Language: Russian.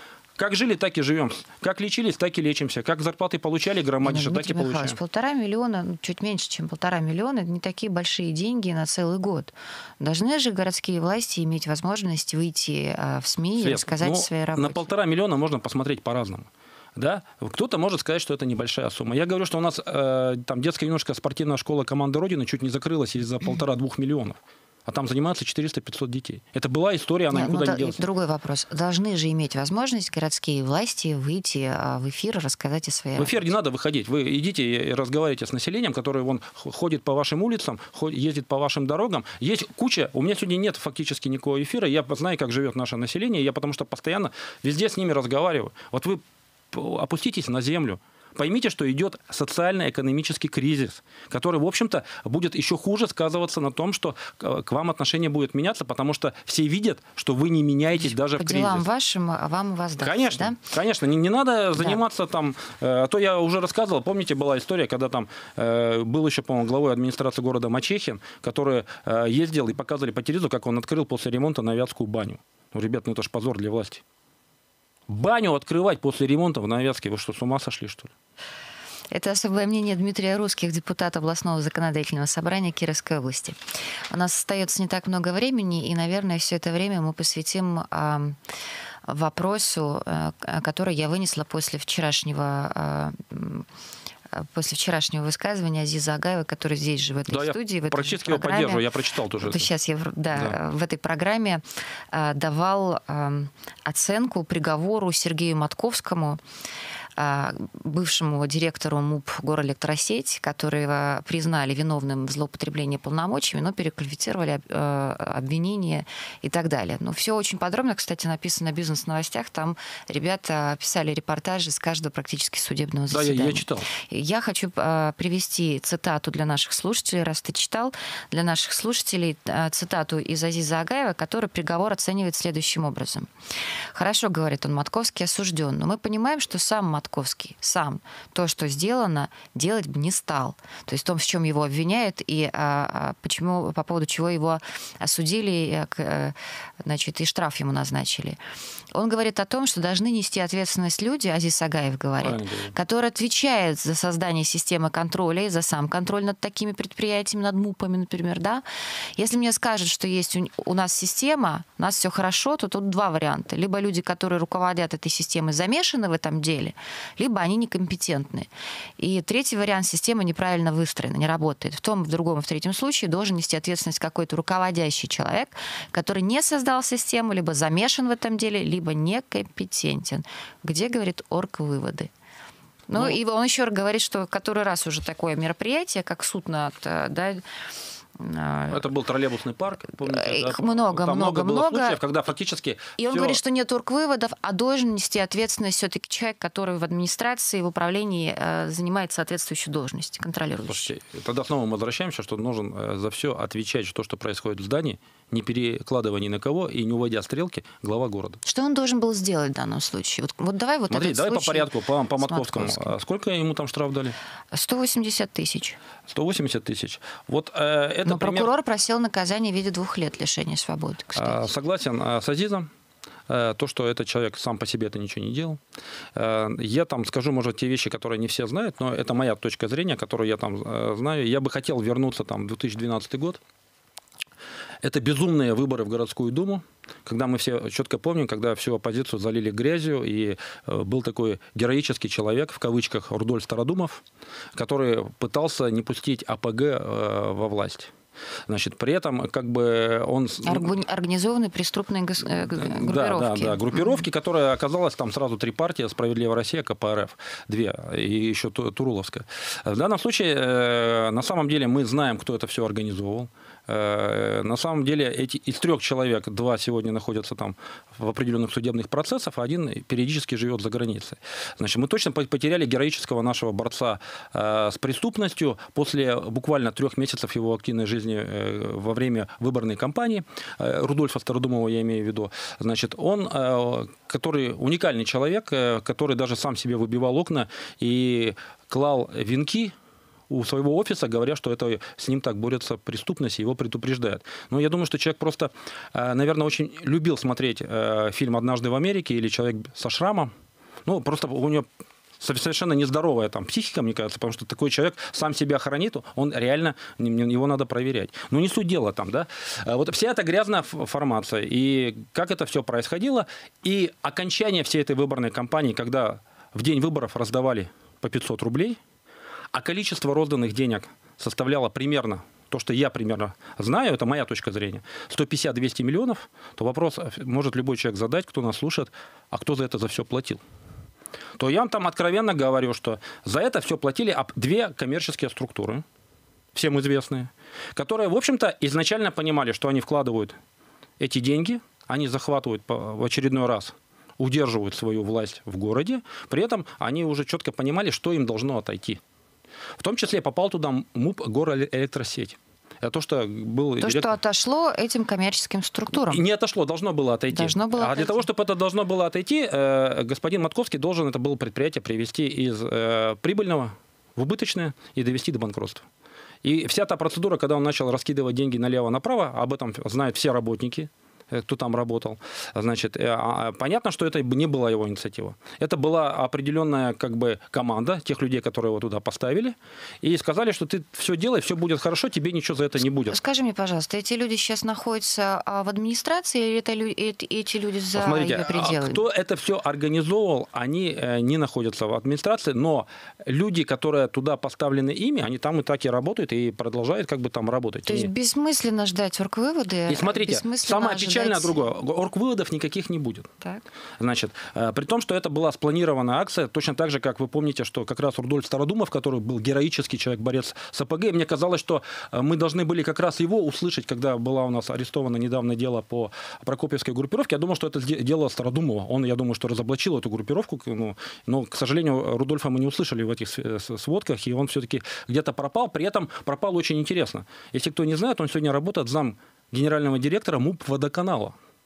как жили, так и живем. Как лечились, так и лечимся. Как зарплаты получали громадише, Ну, так и Михайлович, получаем. полтора миллиона, ну, чуть меньше, чем полтора миллиона, это не такие большие деньги на целый год. Должны же городские власти иметь возможность выйти а, в СМИ и Свет, рассказать ну, о своей работе. На полтора миллиона можно посмотреть по-разному. Да? Кто-то может сказать, что это небольшая сумма. Я говорю, что у нас э, там детская юношеская спортивная школа команды Родины чуть не закрылась из-за полтора-двух миллионов. А там занимаются 400-500 детей. Это была история, она Нет, никуда ну, не делась. Другой вопрос. Должны же иметь возможность городские власти выйти а, в эфир и рассказать о своей В эфир не работе. надо выходить. Вы идите и разговаривайте с населением, которое вон ходит по вашим улицам, ездит по вашим дорогам. Есть куча. У меня сегодня нет фактически никакого эфира. Я знаю, как живет наше население. Я потому что постоянно везде с ними разговариваю. Вот вы опуститесь на землю. Поймите, что идет социально-экономический кризис, который, в общем-то, будет еще хуже сказываться на том, что к к вам отношение будет меняться, потому что все видят, что вы не меняетесь даже По в кризис. делам вашим, а вам воздастся, Конечно, да? конечно, не, не надо заниматься там. э, а то я уже рассказывал, помните, была история, когда там э, был еще, по-моему, главой администрации города Мачехин, который э, ездил и показывали по телевизору, как он открыл после ремонта Новятскую баню. Ну, ребят, ну это ж позор для власти. Баню открывать после ремонта в Новятске, вы что, с ума сошли, что ли? Это особое мнение Дмитрия Русских, депутата областного законодательного собрания Кировской области. У нас остается не так много времени, и, наверное, все это время мы посвятим а, вопросу, а, который я вынесла после вчерашнего а, после вчерашнего высказывания Азиза Агаева, который здесь же, в этой Да, я студии, в этой практически его поддерживаю, я прочитал тоже. Вот это. сейчас я в- да, Да. в этой программе а, давал а, оценку приговору Сергею Матковскому, бывшему директору МУП «Горэлектросеть», которого признали виновным в злоупотреблении полномочиями, но переквалифицировали э, обвинения и так далее. Но все очень подробно, кстати, написано в бизнес-новостях. Там ребята писали репортажи с каждого практически судебного Да, я, заседания. я читал. Я хочу э, привести цитату для наших слушателей, раз ты читал, для наших слушателей э, цитату из Азиза Агаева, который приговор оценивает следующим образом. Хорошо, говорит он, Матковский осужден, но мы понимаем, что сам Матковский, сам то, что сделано, делать бы не стал. То есть в том, в чем его обвиняют и а, а, почему, по поводу чего его осудили, э, значит, и штраф ему назначили. Он говорит о том, что должны нести ответственность люди, Азиз Агаев говорит, говорит. который отвечает за создание системы контроля и за сам контроль над такими предприятиями, над МУПами, например, да. Если мне скажут, что есть у, у нас система, у нас все хорошо, то тут два варианта. Либо люди, которые руководят этой системой, замешаны в этом деле, либо они некомпетентны. И третий вариант система неправильно выстроена, не работает. В том, в другом в третьем случае должен нести ответственность какой-то руководящий человек, который не создал систему, либо замешан в этом деле, либо некомпетентен. Где, говорит, орг выводы? Ну, Ну, и он еще говорит, что который раз уже такое мероприятие, как суд над, э, да, Это был троллейбусный парк, помните? Их да? много, Там много, было много. случаев, когда фактически И он всё- говорит, что нет орг-выводов, а должен нести ответственность все-таки человек, который в администрации, в управлении э, занимает соответствующую должность, контролирующий. Слушайте, тогда снова мы возвращаемся, что нужен э, за все отвечать, что, что происходит в здании, не перекладывая ни на кого и не уводя стрелки глава города. Что он должен был сделать в данном случае? Вот, вот давай вот Смотри, этот давай по случай порядку, по, по Матковскому. А Сколько ему там штраф дали? 180 тысяч. 180 тысяч. Вот э, это Но пример- прокурор просил наказание в виде двух лет лишения свободы, А, кстати. Согласен а, с Азизом. Э, То, что этот человек сам по себе это ничего не делал. Э, Я там скажу, может, те вещи, которые не все знают, но это моя точка зрения, которую я там э, знаю. Я бы хотел вернуться там в 2012 год. Это безумные выборы в городскую думу, когда мы все четко помним, когда всю оппозицию залили грязью, и э, был такой героический человек, в кавычках, Рудольф Стародумов, который пытался не пустить АПГ э, во власть. Значит, при этом как бы он... Оргу- Организованные преступные гос- э, г- Да, группировки. да, да, группировки, которая оказалась там сразу три партии, «Справедливая Россия», КПРФ, две, и еще Ту- Туруловская. В данном случае, на самом деле, мы знаем, кто это все организовывал. Э, На самом деле, эти, из трех человек, два сегодня находятся там в определенных судебных процессах, а один периодически живет за границей. Значит, мы точно по- потеряли героического нашего борца э, с преступностью после буквально трех месяцев его активной жизни э, во время выборной кампании. Рудольфа Стародумова я имею в виду. Значит, он, который уникальный человек, который даже сам себе выбивал окна и клал венки у своего офиса, говоря, что это с ним так борется преступность, его предупреждают. Но я думаю, что человек просто, э, наверное, очень любил смотреть э, фильм «Однажды в Америке» или «Человек со шрамом». Ну, просто у него совершенно нездоровая там психика, мне кажется, потому что такой человек сам себя хранит, он реально, его надо проверять. Но не суть дела там, да. А Вот вся эта грязная формация, и как это все происходило, и окончание всей этой выборной кампании, когда в день выборов раздавали по 500 рублей, а количество розданных денег составляло примерно то, что я примерно знаю, это моя точка зрения, 150-200 миллионов, то вопрос э, может любой человек задать, кто нас слушает, а кто за это за все платил? То я вам там откровенно говорю, что за это все платили две коммерческие структуры, всем известные, которые, в общем-то, изначально понимали, что они вкладывают эти деньги, они захватывают в очередной раз удерживают свою власть в городе, при этом они уже четко понимали, что им должно отойти. В том числе попал туда МУП «Горэлектросеть». Это то, что был То, директор- что отошло этим коммерческим структурам. не отошло, должно было отойти. Должно было а для отойти. того, чтобы это должно было отойти, э, господин Матковский должен это было предприятие привести из э, прибыльного в убыточное и довести до банкротства. И вся та процедура, когда он начал раскидывать деньги налево-направо, об этом знают все работники, кто там работал. Значит, э, а, понятно, что это не была его инициатива. Это была определенная как бы команда тех людей, которые его туда поставили, и сказали, что ты все делай, все будет хорошо, тебе ничего за это не будет. Скажи мне, пожалуйста, эти люди сейчас находятся а, в администрации или это лю- эти, люди за Смотрите, ее а пределами? кто это все организовывал, они э, не находятся в администрации, но люди, которые туда поставлены ими, они там и так и работают, и продолжают как бы там работать. То есть Не- бессмысленно ждать орг-выводы? и смотрите, самое печальное ожидать- другое. Орг-выводов никаких не будет. Так. Значит, э, при том, что это была спланированная акция, точно так же, как вы помните, что как раз Рудольф Стародумов, который был героический человек, борец с АПГ, мне казалось, что э, мы должны были как раз его услышать, когда была у нас арестовано недавно дело по Прокопьевской группировке. Я думал, что это де- дело Стародумова. Он, я думаю, что разоблачил эту группировку, к- ну, но, к сожалению, Рудольфа мы не услышали в этих с- сводках, и он все-таки где-то пропал. При этом пропал очень интересно. Если кто не знает, он сегодня работает зам генерального директора МУП водоканала.